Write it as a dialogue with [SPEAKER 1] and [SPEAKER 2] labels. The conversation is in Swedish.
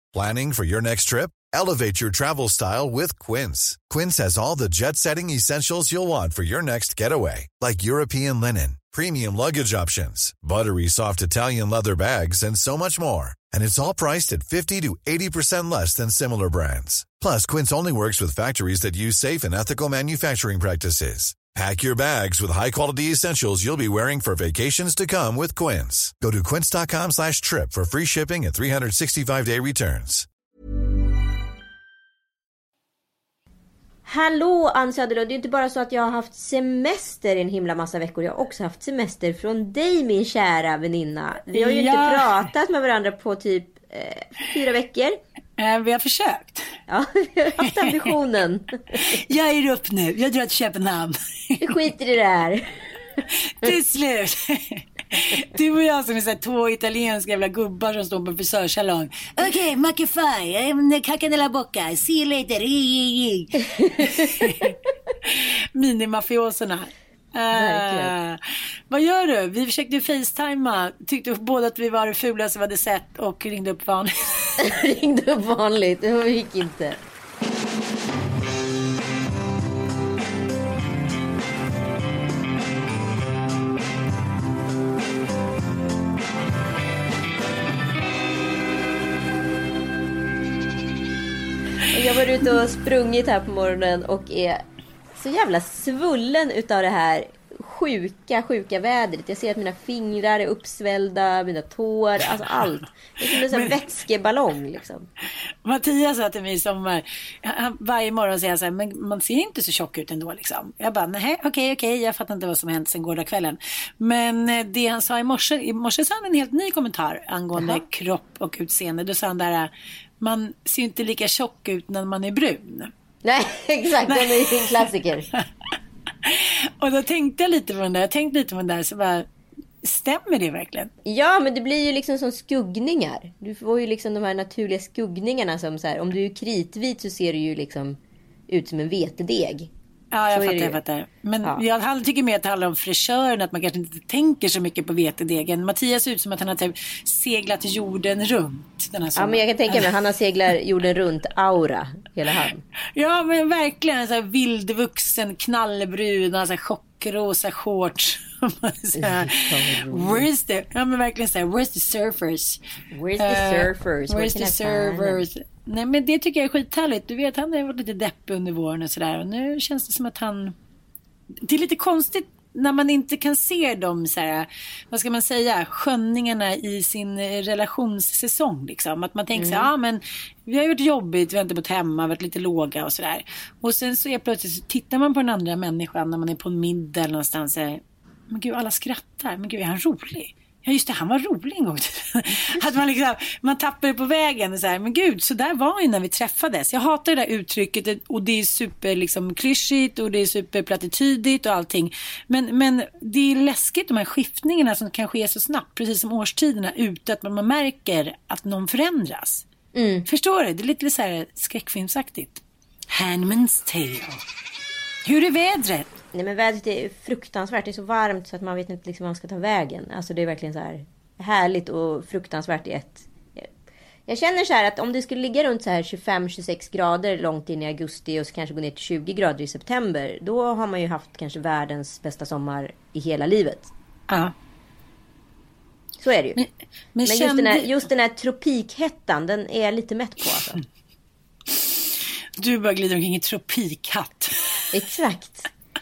[SPEAKER 1] Planning for your next trip? Elevate your travel style with Quince. Quince has all the jet setting essentials you'll want for your next getaway, like European linen, premium luggage options, buttery soft Italian leather bags, and so much more. And it's all priced at 50 to 80% less than similar brands. Plus, Quince only works with factories that use safe and ethical manufacturing practices. Pack your bags with high-quality essentials you'll be wearing for vacations to come with Quince. Go to quince.com slash trip for free shipping and 365-day returns.
[SPEAKER 2] Hallå Ann Söderlund, det är inte bara så att jag har haft semester en himla massa veckor. Jag har också haft semester från dig min kära väninna. Vi har ju
[SPEAKER 3] Ja.
[SPEAKER 2] inte pratat med varandra på typ eh, fyra veckor.
[SPEAKER 3] Eh, vi har försökt.
[SPEAKER 2] Ja, vi har haft ambitionen.
[SPEAKER 3] Jag är upp nu. Jag drar till Köpenhamn.
[SPEAKER 2] Vi skiter i det här.
[SPEAKER 3] till slut. Du och jag som är så här, två italienska jävla gubbar som står på en frisörsalong. Okej, okay, Macify, I'm Caca della Bocca, see you later. Minimafioserna.
[SPEAKER 2] Verkligen.
[SPEAKER 3] Uh, vad gör du? Vi försökte facetima. Tyckte båda att vi var det fulaste vi hade sett och ringde upp vanligt.
[SPEAKER 2] Ringde upp vanligt, det gick inte. Jag var ute och sprungit här på morgonen och är så jävla svullen utav det här sjuka, sjuka vädret. Jag ser att mina fingrar är uppsvällda, mina tår, alltså allt. Det är som en sån vätskeballong liksom.
[SPEAKER 3] Mattias sa till mig han, varje morgon säger så här, men man ser inte så tjock ut ändå liksom. Jag bara, nej okej okej, jag fattar inte vad som hänt sen gårdagskvällen. Men eh, det han sa i morse, i morse sa han en helt ny kommentar angående
[SPEAKER 2] Jaha.
[SPEAKER 3] kropp och utseende. Då sa han där, man ser inte lika tjock ut när man är brun.
[SPEAKER 2] Nej, exakt. Den är ju en klassiker.
[SPEAKER 3] Och då tänkte jag lite på den där, jag tänkte lite på den där, så bara, stämmer det verkligen?
[SPEAKER 2] Ja, men det blir ju liksom som skuggningar. Du får ju liksom de här naturliga skuggningarna som så här, om du är kritvit så ser du ju liksom ut som en vetedeg.
[SPEAKER 3] Ja, jag
[SPEAKER 2] Så
[SPEAKER 3] fattar, jag fattar. Men
[SPEAKER 2] Ja.
[SPEAKER 3] jag tycker mer att det handlar om frisören, att man kanske inte tänker så mycket på vetedegen. Mattias ser ut som att han har typ seglat jorden runt den här
[SPEAKER 2] Ja, men jag kan tänka mig, han har seglat jorden runt aura, hela han.
[SPEAKER 3] Ja, men verkligen en sån här vildvuxen, knallbrun, så här chockrosa shorts. Så Where's the, ja men verkligen så här, where's the surfers?
[SPEAKER 2] Where's the
[SPEAKER 3] Eh,
[SPEAKER 2] surfers? Where
[SPEAKER 3] Where's the servers? Nej men det tycker jag är skithärligt. Du vet han har varit lite deppig under våren och sådär. Och nu känns det som att han... Det är lite konstigt när man inte kan se de så här, vad ska man säga, skönningarna i sin relationssäsong. Liksom. Att man tänker så här, ja men vi har varit jobbigt, vi har inte bott hemma, varit lite låga och sådär. Och sen så är plötsligt så tittar man på den andra människan när man är på en middag eller någonstans. Så här, men gud alla skrattar, men gud är han rolig? Ja just det, han var rolig en gång. att man, liksom, man tappar det på vägen. Och så här, men gud, så där var ju när vi träffades. Jag hatar det där uttrycket och det är super liksom, klyschigt och det är superplatitydigt och allting. Men, men det är läskigt de här skiftningarna som kan ske så snabbt, precis som årstiderna, utan att man märker att någon förändras. Förstår du? Det är lite så här skräckfilmsaktigt. Handman's tale. Hur är vädret?
[SPEAKER 2] Nej men vädret är fruktansvärt. Det är så varmt så att man vet inte liksom vad man ska ta vägen. Alltså det är verkligen så här härligt och fruktansvärt i ett. Jag känner så här att om det skulle ligga runt så här 25-26 grader långt in i augusti och så kanske gå ner till 20 grader i september. Då har man ju haft kanske världens bästa sommar i hela livet.
[SPEAKER 3] Ja.
[SPEAKER 2] Så är det ju.
[SPEAKER 3] Men,
[SPEAKER 2] Men,
[SPEAKER 3] men,
[SPEAKER 2] just,
[SPEAKER 3] kände...
[SPEAKER 2] den här, just den här tropikhettan, den är jag lite mätt på alltså.
[SPEAKER 3] Du bara glider omkring i tropikhatt.
[SPEAKER 2] Exakt.